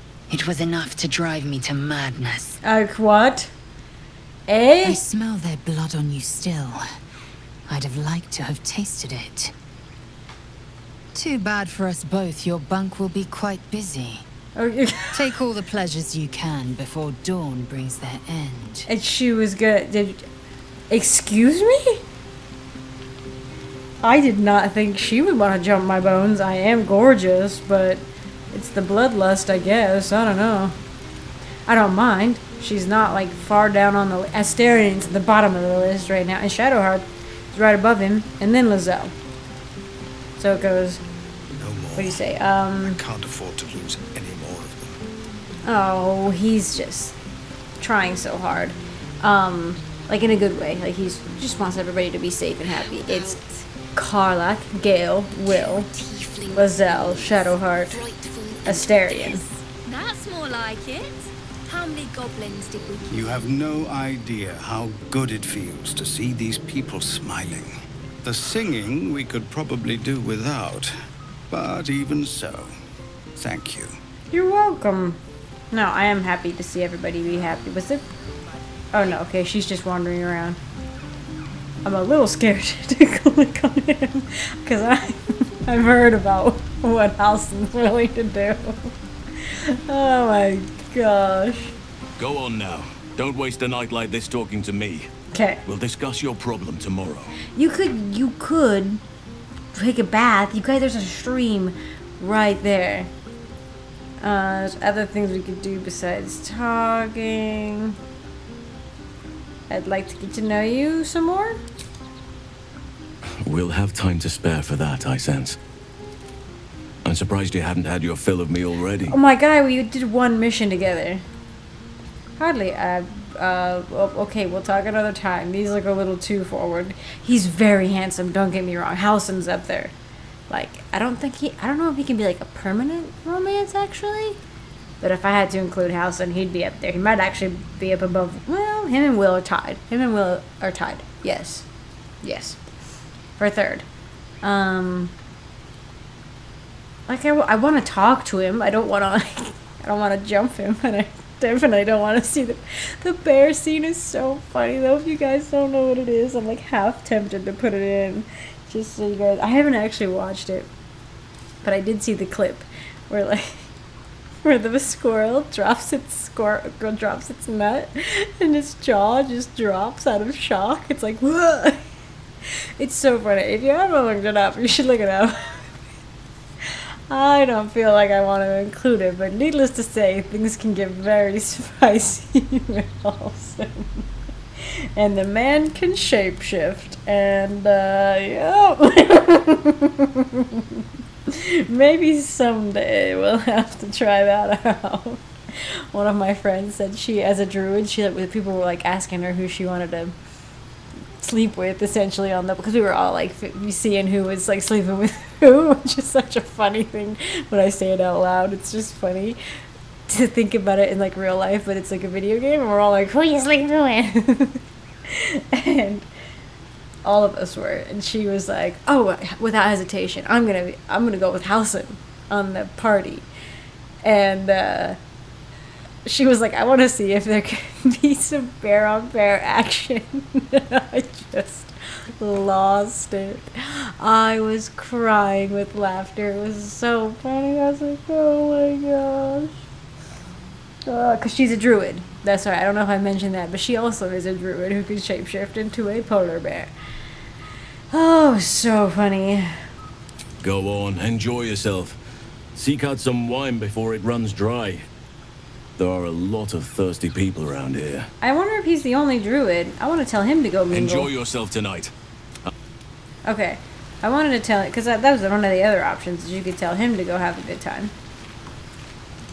It was enough to drive me to madness. Uh, what? Eh? I smell their blood on you still. I'd have liked to have tasted it. Too bad for us both. Your bunk will be quite busy. Okay. Take all the pleasures you can before dawn brings their end. And she was good. Did excuse me? I did not think she would want to jump my bones. I am gorgeous, but it's the bloodlust, I guess. I don't know. I don't mind. She's not like far down on the Astarion's at the bottom of the list right now, and Shadowheart is right above him, and then Lae'zel. So it goes. No more. What do you say? Um. I Can't afford to lose any more of them. Oh, he's just trying so hard. Um, like in a good way. Like he's just wants everybody to be safe and happy. It's Karlach, Gale, Wyll, Lae'zel, Shadowheart, Astarion. That's more like it. How many goblins did we kill? You have no idea how good it feels to see these people smiling. The singing we could probably do without, but even so, thank you. You're welcome. No, I am happy to see everybody be happy. Was it? Oh no, okay, she's just wandering around. I'm a little scared to click on him because I I've heard about what Halsin's willing to do. Oh my gosh. Go on now. Don't waste a night like this talking to me. Okay. We'll discuss your problem tomorrow. You could you could take a bath. You guys there's a stream right there. Uh, there's other things we could do besides talking. I'd like to get to know you some more. We'll have time to spare for that, I sense. I'm surprised you haven't had your fill of me already. Oh my god, we did one mission together. Hardly. Uh, uh, okay, we'll talk another time. He's like a little too forward. He's very handsome, don't get me wrong. Halsin's up there. Like, I don't think he, I don't know if he can be like a permanent romance actually. But if I had to include Halsin, he'd be up there. He might actually be up above, well, him and Wyll are tied. Him and Wyll are tied. Yes. Yes. For third. Um, like I, w- I want to talk to him. I don't want to like, I don't want to jump him, and I definitely don't want to see the the bear scene is so funny though. If you guys don't know what it is, I'm like half tempted to put it in, just so you guys. I haven't actually watched it, but I did see the clip where like where the squirrel drops its squirrel drops its nut, and its jaw just drops out of shock. It's like whoa. It's so funny. If you haven't looked it up, you should look it up. I don't feel like I want to include it, but needless to say, things can get very spicy with Halsin. And the man can shapeshift, and uh, yeah. Maybe someday we'll have to try that out. One of my friends said she, as a druid, she people were like asking her who she wanted to sleep with essentially on the because we were all like seeing who was like sleeping with who which is such a funny thing when i say it out loud. It's just funny to think about it in like real life but it's like a video game and we're all like who are you sleeping with? And all of us were and she was like oh without hesitation i'm gonna be, i'm gonna go with Halsin on the party. And uh she was like, I want to see if there can be some bear on bear action. I just lost it. I was crying with laughter. It was so funny. I was like, oh my gosh. Uh, because she's a druid. That's right. I don't know if I mentioned that, but she also is a druid who can shapeshift into a polar bear. Oh, so funny. Go on, enjoy yourself. Seek out some wine before it runs dry. There are a lot of thirsty people around here. I wonder if he's the only druid. I want to tell him to go mingle. Enjoy yourself tonight. Okay. I wanted to tell it because that, that was one of the other options. You could tell him to go have a good time.